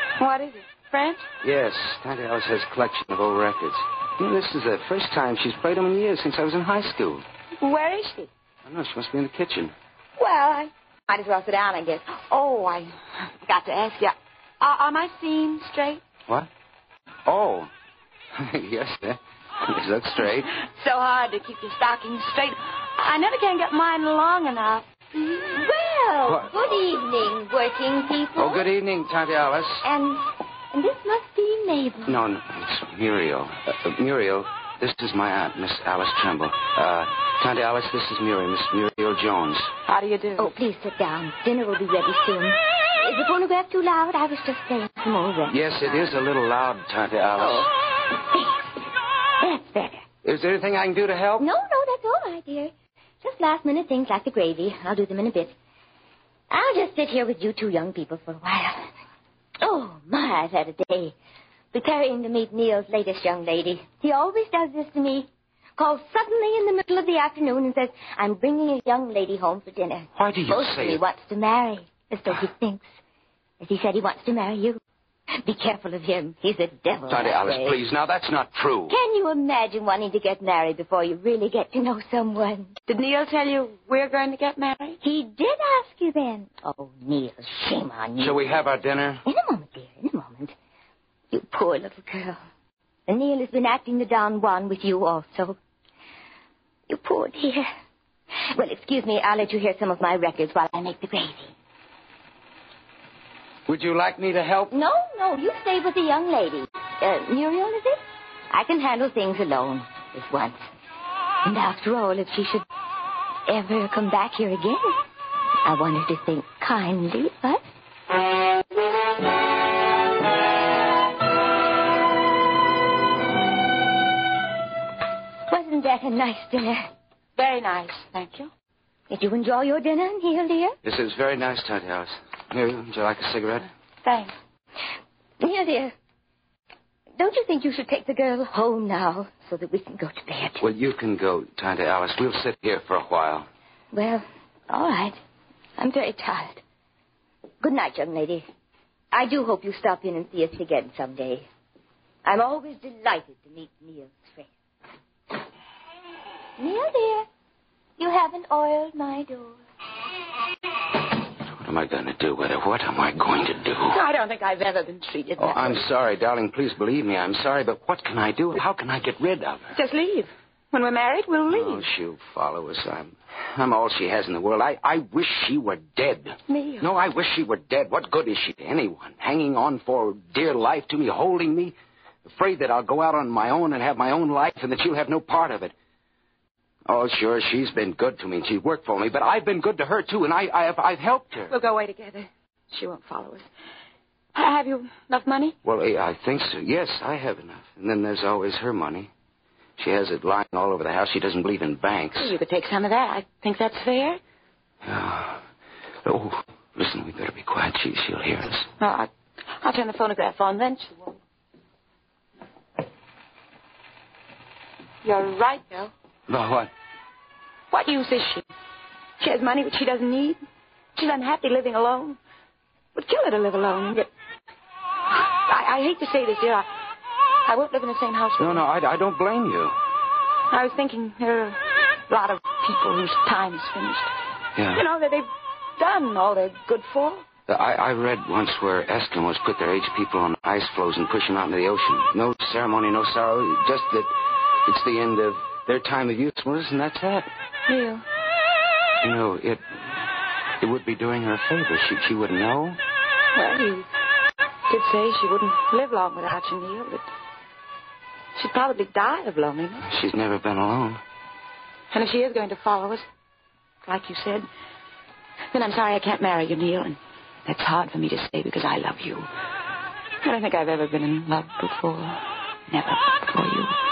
What is it? French? Yes, Tante Alice has a collection of old records. You know, this is the first time she's played them in years since I was in high school. Where is she? I don't know, she must be in the kitchen. Well, I might as well sit down, I guess. Oh, I got to ask you. Are, are my seams straight? What? Oh. yes, sir. It looks straight. So hard to keep your stockings straight. I never can get mine long enough. Well, What? good evening, working people. Oh, good evening, Tante Alice. And, and this must be Mabel. No, no, it's Muriel. Uh, uh, Muriel, this is my aunt, Miss Alice Tremble. Uh, Tante Alice, this is Muriel, Miss Muriel Jones. How do you do? Oh, please sit down. Dinner will be ready soon. Is the phonograph too loud? I was just playing some old records. Yes, it is a little loud, Tante Alice. Oh. That's better. Is there anything I can do to help? No, no, that's all right, dear. Just last minute things like the gravy. I'll do them in a bit. I'll just sit here with you two young people for a while. Oh, my, I've had a day. Be carrying to meet Neil's latest young lady. He always does this to me. Calls suddenly in the middle of the afternoon and says, I'm bringing a young lady home for dinner. Why do you Supposedly say Ah. he wants to marry, as though he thinks. As he said he wants to marry you. Be careful of him. He's a devil. Tante that Alice, way. please, now that's not true. Can you imagine wanting to get married before you really get to know someone? Did Neil tell you we're going to get married? He did ask you then. Oh, Neil, shame on you. Shall we have our dinner? In a moment, dear, in a moment. You poor little girl. And Neil has been acting the Don Juan with you also. You poor dear. Well, excuse me, I'll let you hear some of my records while I make the gravy. Would you like me to help? No, no, you stay with the young lady. Uh, Muriel, is it? I can handle things alone, this once. And after all, if she should ever come back here again, I want her to think kindly of us. Wasn't that a nice dinner? Very nice, thank you. Did you enjoy your dinner, Neil, dear? This is very nice, Tante Alice. Here, would you like a cigarette? Thanks. Neil, dear, don't you think you should take the girl home now so that we can go to bed? Well, you can go, Tante Alice. We'll sit here for a while. Well, all right. I'm very tired. Good night, young lady. I do hope you stop in and see us again someday. I'm always delighted to meet Neil's friend. Neil, dear, you haven't oiled my door. What am I going to do with her? What am I going to do? I don't think I've ever been treated Oh, that I'm way. sorry, darling. Please believe me. I'm sorry, but what can I do? How can I get rid of her? Just leave. When we're married, we'll Oh, leave. she'll follow us. I'm, I'm all she has in the world. I, I wish she were dead. Neil. No, I wish she were dead. What good is she to anyone? Hanging on for dear life to me, holding me, afraid that I'll go out on my own and have my own life and that she'll have no part of it. Oh, sure, she's been good to me and she's worked for me, but I've been good to her too, and I, I have, I've helped her. We'll go away together. She won't follow us. Ha- Have you enough money? Well, eh, I think so. Yes, I have enough. And then there's always her money. She has it lying all over the house. She doesn't believe in banks. You could take some of that. I think that's fair. Yeah. Ah. Oh, listen, we better be quiet. She, she'll hear us. No, I, I'll turn the phonograph on, then she won't. You're right, though. About what? What use is she? She has money which she doesn't need. She's unhappy living alone. Would kill her to live alone. Yet- I, I hate to say this, dear. I, I won't live in the same house. with No, her. no, I, I don't blame you. I was thinking there are a lot of people whose time is finished. Yeah. You know, that they've done all they're good for. Uh, I, I read once where Eskimos put their aged people on ice floes and push them out into the ocean. No ceremony, no sorrow, just that it's the end of their time of use. Well, isn't that sad? Neil. You know, it it would be doing her a favor. She, she would know. Well, you did say she wouldn't live long without you, Neil, but she'd probably die of loneliness. She's never been alone. And if she is going to follow us, like you said, then I'm sorry I can't marry you, Neil. And that's hard for me to say because I love you. I don't think I've ever been in love before. Never before you.